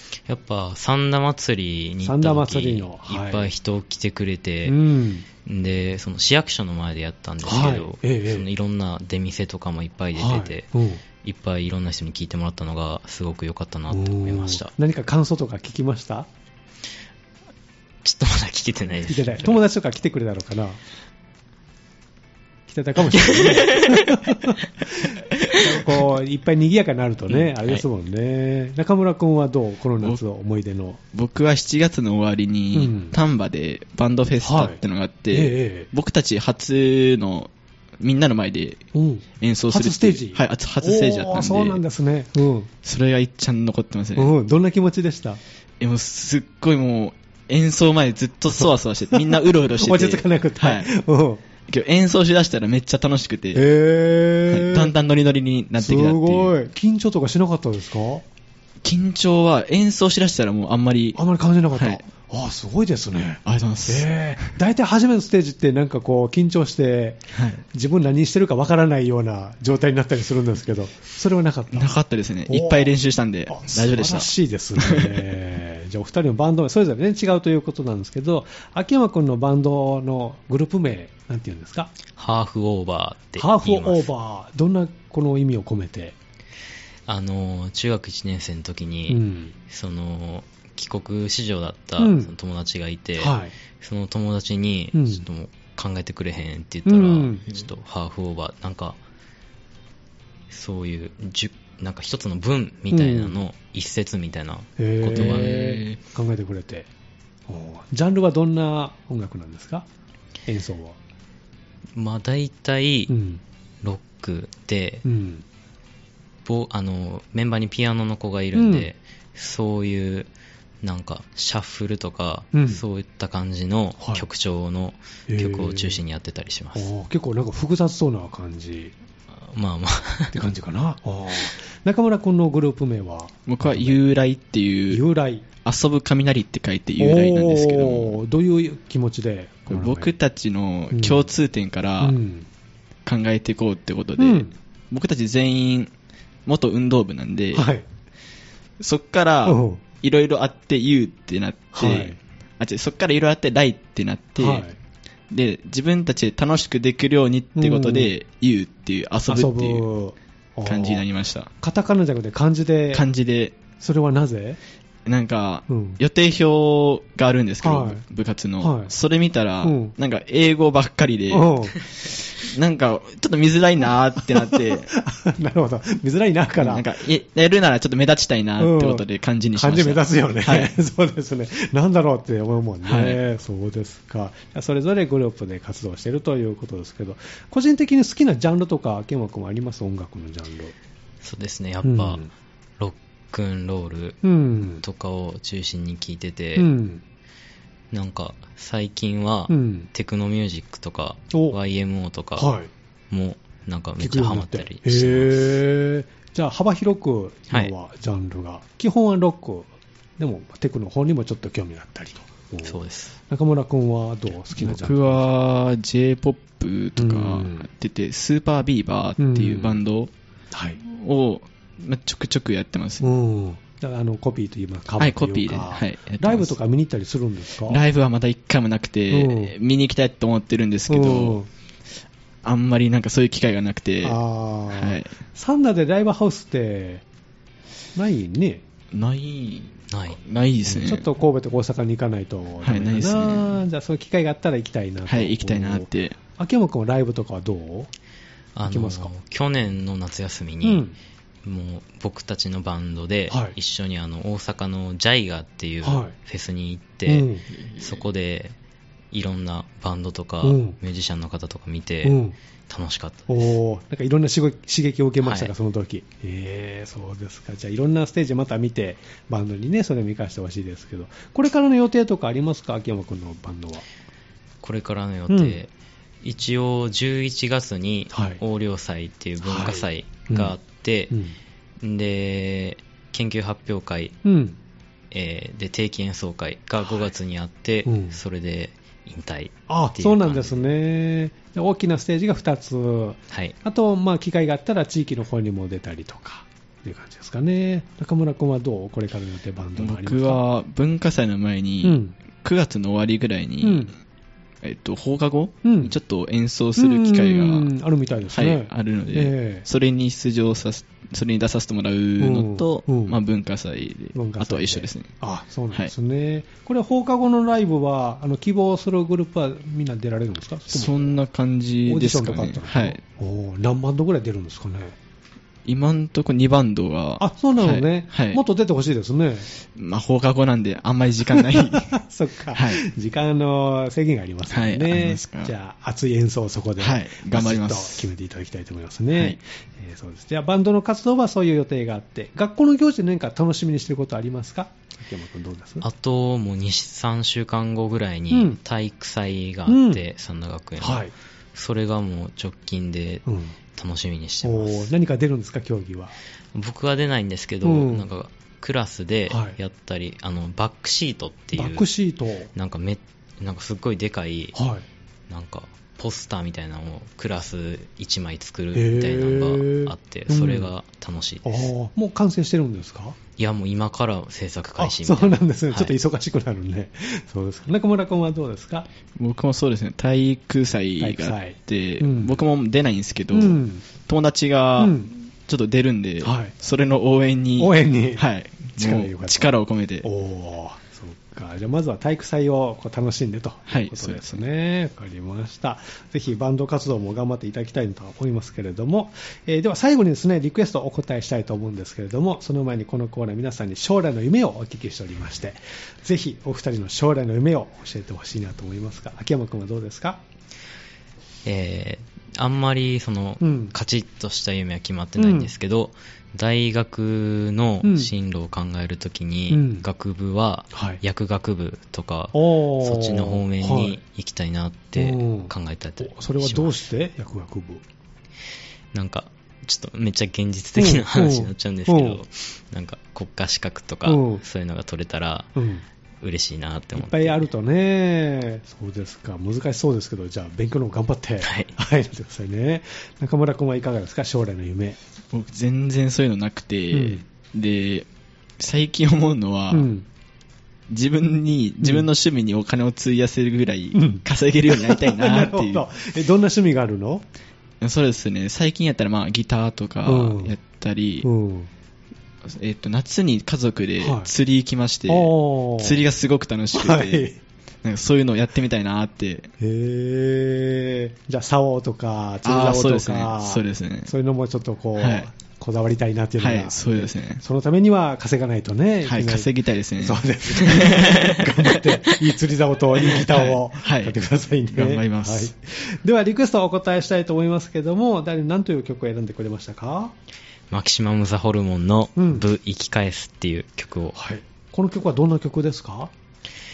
やっぱ三田祭りに行っ三田た時祭りいのはいっぱい人来てくれて、うん。でその市役所の前でやったんですけど、はいええそのいろんな出店とかもいっぱい出てて、はいいうんっぱいいろんな人に聞いてもらったのがすごく良かったなと思いましたうん何か感想とか聞きましたちょっとまだ聞けてないです聞けない。友達とか来てくれたのかな来てたかもしれないね。こう、いっぱい賑やかになるとね、うんあれですもんね。中村君はどうこの夏の思い出の。僕は7月の終わりに、うん丹波でバンドフェスタってのがあって、はいええ僕たち初のみんなの前でうん演奏する初ステージはい、初初ステージだったんおーでそうなんですね。うん。それがいっちゃん残ってますね、うん、どんな気持ちでしたでもすっごいもう演奏前ずっとそわそ わしててみんなうろうろしてて落ち着かなくて。はい、うん。けど演奏しだしたらめっちゃ楽しくて、はえいだんだんんノリノリになってきたってい。すごいう緊張とかしなかったですか緊張は演奏しだしたらもうあんまりあまり感じなかった。はいああ、すごいですね。ありがとうございます、えー、大体初めのステージってなんかこう緊張してはい自分何してるかわからないような状態になったりするんですけどそれはなかったなかったですねおーいっぱい練習したんであ大丈夫で素晴らししいですね。 じゃあ、お二人のバンド名、それぞれね、違うということなんですけど、秋山君のバンドのグループ名、なんて言うんですかハーフオーバーってハーフ言いますオーバー。どんな、この意味を込めて。あの中学1年生の時に、うん。その帰国子女だったそうんの友達がいて、はい。その友達に、うんちょっともう考えてくれへんって言ったら、うんちょっとハーフオーバー、なんか、そういう、じゅなんか一つの文みたいなの、一節みたいな言葉で、へー考えてくれて。おージャンルはどんな音楽なんですか演奏は。まあ大体う、ん。ロックで、うん。ぼあのメンバーにピアノの子がいるんで、そういうなんかシャッフルとか、うんそういった感じのはい曲調の曲を中心にやってたりします、おー結構なんか複雑そうな感じまあまあ って感じかなおー中村君のグループ名は僕は由来っていう、由来遊ぶ雷って書いて由来なんですけどもおーどういう気持ちでこの名前僕たちの共通点からうん考えていこうってことで、うん僕たち全員元運動部なんで、はいそっからうんいろいろあって言うってなって、はいあ違うそっからいろいろあって来ってなって、はいで自分たちで楽しくできるようにってことで言うっていう遊ぶっていう遊ぶ感じになりまましたカタカナじゃなくて漢字で感じでそれはなぜなんかうん予定表があるんですけど、はい部活の、はいそれ見たら、うんなんか英語ばっかりで、うんなんかちょっと見づらいなーって なって、 なるほど見づらいなからなんかえやるならちょっと目立ちたいなーってことで漢字にしました。感じ目立つよね、はい そうですね、なんだろうって思うもんね、はそうですか、それぞれグループで活動しているということですけど、個人的に好きなジャンルとか、ケンマ君はあります、音楽のジャンル。そうですねやっぱ、うんロックンローうルん、とかを中心に聞いてて、うん、なんか最近は、うんテクノミュージックとかお YMO とかはもなんかい、めっちゃハマったりへしてーじゃあ、幅広く今はジャンルが、基本はロック、でもテクの方にもちょっと興味があったりまと、すそうです中村君はどう、好きなジャンル僕は J-POP とかうんやってて、スーパービーバーっていうバンドはいをまちょくちょくやってます。うん、だからあのコピーというまあカバーはいというか、コピーではいやってますライブとか見に行ったりするんですかライイブはまだ一回もなくて、う見に行きたいと思ってるんですけど、あんまりなんかそういう機会がなくて、あーはいサンダーでライブハウスってないね、ない、ないないですね。ちょっと神戸とか大阪に行かないとダメはいないですかな、ねじゃあそういう機会があったら行きたいなとはい、行きたいなっ。て。秋山君はライブとかはどうあ行きますかの去年の夏休みうにん、もう僕たちのバンドではい一緒にあの大阪のジャイガーっていうフはいェスに行っうてんそこでいろんなバンドとかうんミュージシャンの方とか見てうん楽しかったですおーなんかいろんな刺激刺激を受けましたか、はいその時えー、そうですか、じゃあいろんなステージまた見て、バンドにね、それを生かしてほしいですけど、これからの予定とかありますか、秋山君のバンドは。これからの予うん定一応11月にはい横領祭っていう文化祭があってうんで研究発表会うんえーで定期演奏会が5月にあって、はいうんそれで引退あっていうそうなんです感ね、で大きなステージが2つ、じはいあと、まあ、機会があったら地域の方にも出たりとかっていう感じですかね、中村君はどう、これからの予定、バンドもあります僕かは文化祭の前うに、ん9月の終わりぐらいうにん、えっと、放課後うんにちょっと演奏する機会うんが、あるみたいですはね、い、あるのえでえ、それに出場させ、それに出させてもらうのと、うんうんまあ文化祭で文、化祭であとは一緒ですね。あそうなんですね、これ、放課後のライブは、あの希望するグループはみんな出られるんですか、そなんな感じオーデでィショすンかとかあっねた。のかな、はい。おー何バンドぐらい出るんですかね、今んとこ2バンドが、あそうなのね、はいはいもっと出てほしいですね。まあ放課後なんであんまり時 間ない。そっか、はい時間の制限がありますもんね、はいありますからじゃあ、熱い演奏をそこで、はい頑張りますバシッと決めていただきたいと思いますね、はいえーそうですじゃあ、バンドの活動はそういう予定があって、学校の行事で何か楽しみにしてることありますか、秋山君、どうですあともう23週間後ぐらいうにん体育祭があっうて、三田学園の、はい、それがもう直近でうん楽しみにしておまーす、何か出るんですか、競技は。僕は出ないんですけど、うんなんかクラスではいやったり、あのバックシートっていうバックシート、なんかめなんかすっごいでかいはい、なんかポスターみたいなのをクラス1枚作るみたいなのがあっへてーそれが楽しいあです、ーもう完成してるんですかいやもう今から制作あ開始みたいそうなんですね、はいちょっと忙しくなるね、そうですか中村君はどうですか、僕もそうですね、体育祭があ体っ育祭て、うん僕も出ないんですけど、うん友達がうんちょっと出るんで、はいそれの応援に、応援にはい、力もうよかった力を込めて、おお、そっか。じゃあ、まずは体育祭をこう楽しんでとはいいうことですね。わ、かりました。ぜひ、バンド活動も頑張っていただきたいと思いますけれども、えーでは最後にですね、リクエストをお答えしたいと思うんですけれども、その前にこのコーナー、皆さんに将来の夢をお聞きしておりまして、ぜひ、お二人の将来の夢を教えてほしいなと思いますが、秋山君はどうですかえあんまりその、うんカチッとした夢は決まってないんですけど、大学のうん進路を考えるときうにん、学部ははい薬学部とか、おーそっちの方面はいに行きたいなってうん考えたりしますおそれはどうして薬学部なんかちょっとめっちゃ現実的な話になっちゃうんですけうんうんどなんか国家資格とかうんそういうのが取れたらうん嬉しいなってい思っってぱいあるとね、そうですか、難しそうですけど、じゃあ、勉強の方頑張って、はいはい、やってくださいね。中村君はいかがですか、将来の夢。僕全然そういうのなくて、で最近思うのは、うん、自分に自分の趣味にお金を費やせるぐらいうん稼げるようになりたい ななるっていほう、ど。え、どんな趣味があるのそうですね最近やったらまあギターとかうんやったり、うん。えっと夏に家族ではい釣り行きまして、おー釣りがすごく楽しくて、はい。へなんかそういうのをやってみたいなってえ。じゃあ、竿とか、釣りあー竿そうとですねか、そうですねそういうのもちょっとこう、はいこだわりたいなっていうのはが。いそうですねそのためには稼がないとね。はい稼ぎぎたいですねそうですね。頑張って、いい釣り竿といいギターをはいはいやってくださいね。頑張りますはい。では、リクエストをお答えしたいと思いますけども、誰、何という曲を選んでくれましたかマキシマムザホルモンの「うん部生き返す」っていう曲をはい。この曲はどんな曲ですか